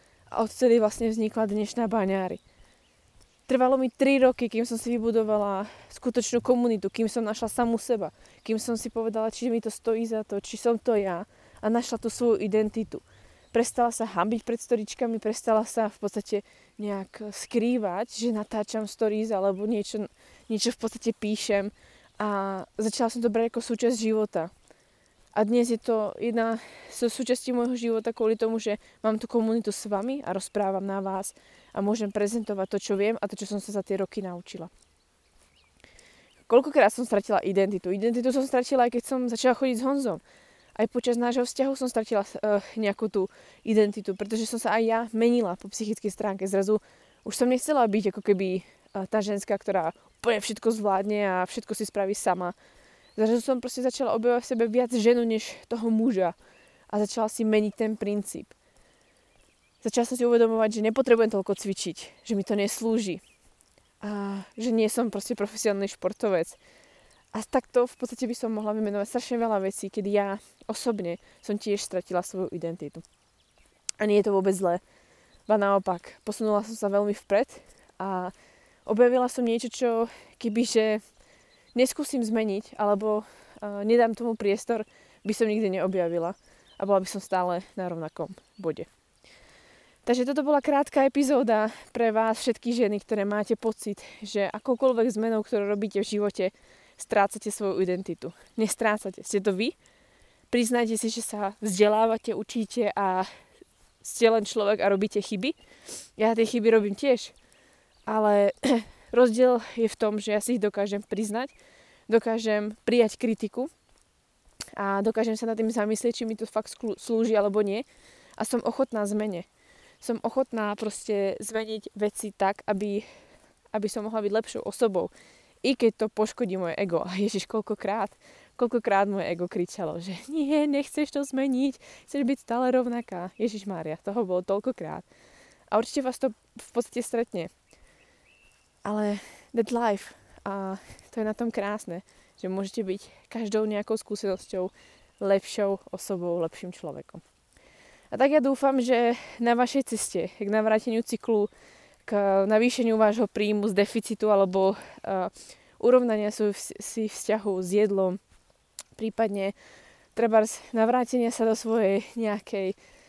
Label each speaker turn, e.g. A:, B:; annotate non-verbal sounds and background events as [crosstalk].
A: A odtedy vlastne vznikla dnešná baňári. Trvalo mi 3 roky, kým som si vybudovala skutočnú komunitu, kým som našla samú seba, kým som si povedala, či mi to stojí za to, či som to ja a našla tú svoju identitu prestala sa hambiť pred storičkami, prestala sa v podstate nejak skrývať, že natáčam stories alebo niečo, niečo v podstate píšem a začala som to brať ako súčasť života. A dnes je to jedna zo súčastí môjho života kvôli tomu, že mám tú komunitu s vami a rozprávam na vás a môžem prezentovať to, čo viem a to, čo som sa za tie roky naučila. Koľkokrát som stratila identitu. Identitu som stratila aj keď som začala chodiť s Honzom aj počas nášho vzťahu som stratila uh, nejakú tú identitu, pretože som sa aj ja menila po psychickej stránke. Zrazu už som nechcela byť ako keby uh, tá ženská, ktorá úplne všetko zvládne a všetko si spraví sama. Zrazu som proste začala objavovať v sebe viac ženu než toho muža a začala si meniť ten princíp. Začala som si uvedomovať, že nepotrebujem toľko cvičiť, že mi to neslúži a že nie som proste profesionálny športovec a takto v podstate by som mohla vymenovať strašne veľa vecí, kedy ja osobne som tiež stratila svoju identitu. A nie je to vôbec zlé. Ba naopak, posunula som sa veľmi vpred a objavila som niečo, čo kebyže neskúsim zmeniť alebo uh, nedám tomu priestor, by som nikdy neobjavila a bola by som stále na rovnakom bode. Takže toto bola krátka epizóda pre vás, všetky ženy, ktoré máte pocit, že akoukoľvek zmenou, ktorú robíte v živote, strácate svoju identitu. Nestrácate. Ste to vy. Priznajte si, že sa vzdelávate, učíte a ste len človek a robíte chyby. Ja tie chyby robím tiež. Ale [clears throat] rozdiel je v tom, že ja si ich dokážem priznať, dokážem prijať kritiku a dokážem sa nad tým zamyslieť, či mi to fakt slúži alebo nie. A som ochotná zmene. Som ochotná proste zmeniť veci tak, aby aby som mohla byť lepšou osobou. I keď to poškodí moje ego. A [laughs] Ježiš, koľkokrát, koľkokrát moje ego kričalo, že nie, nechceš to zmeniť, chceš byť stále rovnaká. Ježiš Mária, toho bolo toľkokrát. A určite vás to v podstate stretne. Ale that life. A to je na tom krásne, že môžete byť každou nejakou skúsenosťou lepšou osobou, lepším človekom. A tak ja dúfam, že na vašej ceste k navráteniu cyklu, k navýšeniu vášho príjmu z deficitu alebo uh, urovnania si vzťahu s jedlom, prípadne treba navrátenia sa do svojej nejakej